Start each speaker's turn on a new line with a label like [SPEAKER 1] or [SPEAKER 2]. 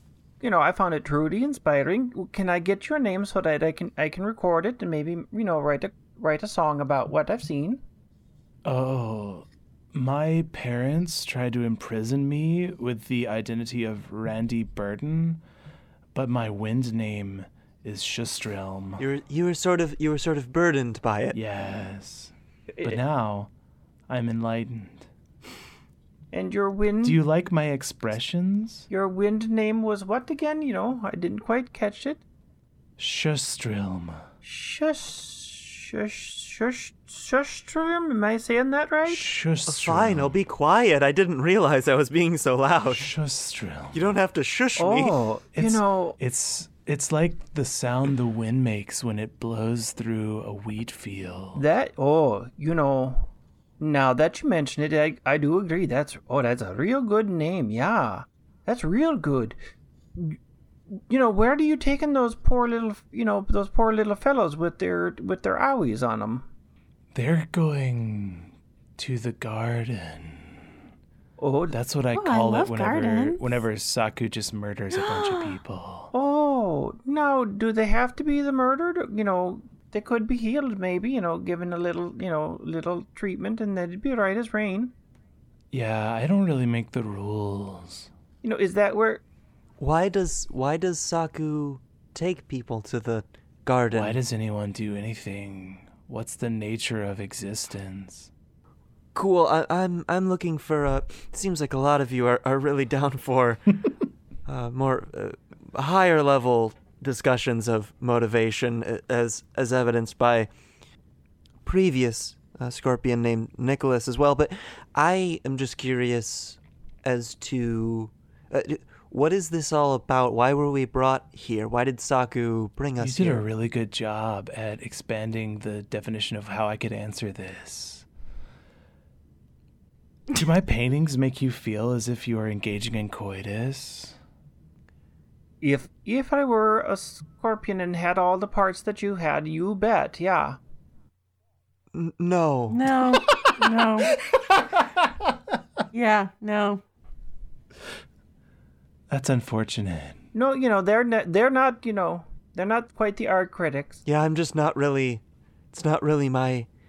[SPEAKER 1] you know, I found it truly inspiring. Can I get your name so that I can I can record it and maybe you know write a write a song about what I've seen?
[SPEAKER 2] Oh, my parents tried to imprison me with the identity of Randy Burton, but my wind name is Shustrelm.
[SPEAKER 3] You were you were sort of you were sort of burdened by it.
[SPEAKER 2] Yes.
[SPEAKER 1] Eh,
[SPEAKER 2] But now I'm enlightened.
[SPEAKER 1] And your
[SPEAKER 3] Hmm?
[SPEAKER 1] wind
[SPEAKER 2] Do you like my expressions?
[SPEAKER 1] your wind name was what again? You know, I didn't quite catch it.
[SPEAKER 2] Shustrelm.
[SPEAKER 1] Shush, shush, Shush, Shustrum? Am I saying that right?
[SPEAKER 3] Fine, I'll be quiet. I didn't realize I was being so loud.
[SPEAKER 2] Shustril.
[SPEAKER 3] You don't have to shush me.
[SPEAKER 1] Oh, you
[SPEAKER 2] It's-
[SPEAKER 1] know,
[SPEAKER 2] it's it's like the sound the wind makes when it blows through a wheat field.
[SPEAKER 1] that, oh, you know, now that you mention it, I, I do agree. That's, oh, that's a real good name. Yeah, that's real good. You know, where do you taking those poor little, you know, those poor little fellows with their, with their owies on them?
[SPEAKER 2] They're going to the garden.
[SPEAKER 1] Oh,
[SPEAKER 2] That's what I
[SPEAKER 4] Oh, I
[SPEAKER 2] call it
[SPEAKER 4] love
[SPEAKER 2] whenever
[SPEAKER 4] gardens.
[SPEAKER 2] whenever Saku just murders a bunch of people.
[SPEAKER 1] Oh, now do they have to be the murdered? You know, they could be healed, maybe. You know, given a little, you know, little treatment, and they'd be right as rain.
[SPEAKER 2] Yeah, I don't really make the rules.
[SPEAKER 1] You know, is that where?
[SPEAKER 3] Why does why does Saku take people to the garden?
[SPEAKER 2] Why does anyone do anything? What's the nature of existence?
[SPEAKER 3] cool. I, I'm I'm looking for a. Seems like a lot of you are, are really down for uh, more uh, higher level discussions of motivation, a- as as evidenced by previous uh, scorpion named Nicholas as well. But I am just curious as to uh, d- what is this all about? Why were we brought here? Why did Saku bring
[SPEAKER 2] You
[SPEAKER 3] us
[SPEAKER 2] did a
[SPEAKER 3] here?
[SPEAKER 2] really good job at expanding the definition of how I could answer this. Do my paintings make you feel as if you are engaging in coitus?
[SPEAKER 1] If if I were a scorpion and had all the parts that you had, you bet, yeah.
[SPEAKER 3] N- no.
[SPEAKER 4] No, no. Yeah, no.
[SPEAKER 2] That's unfortunate.
[SPEAKER 1] No, you know, they're ne- they're not, you know, they're not quite the art critics.
[SPEAKER 3] Yeah, I'm just not really. It's not really my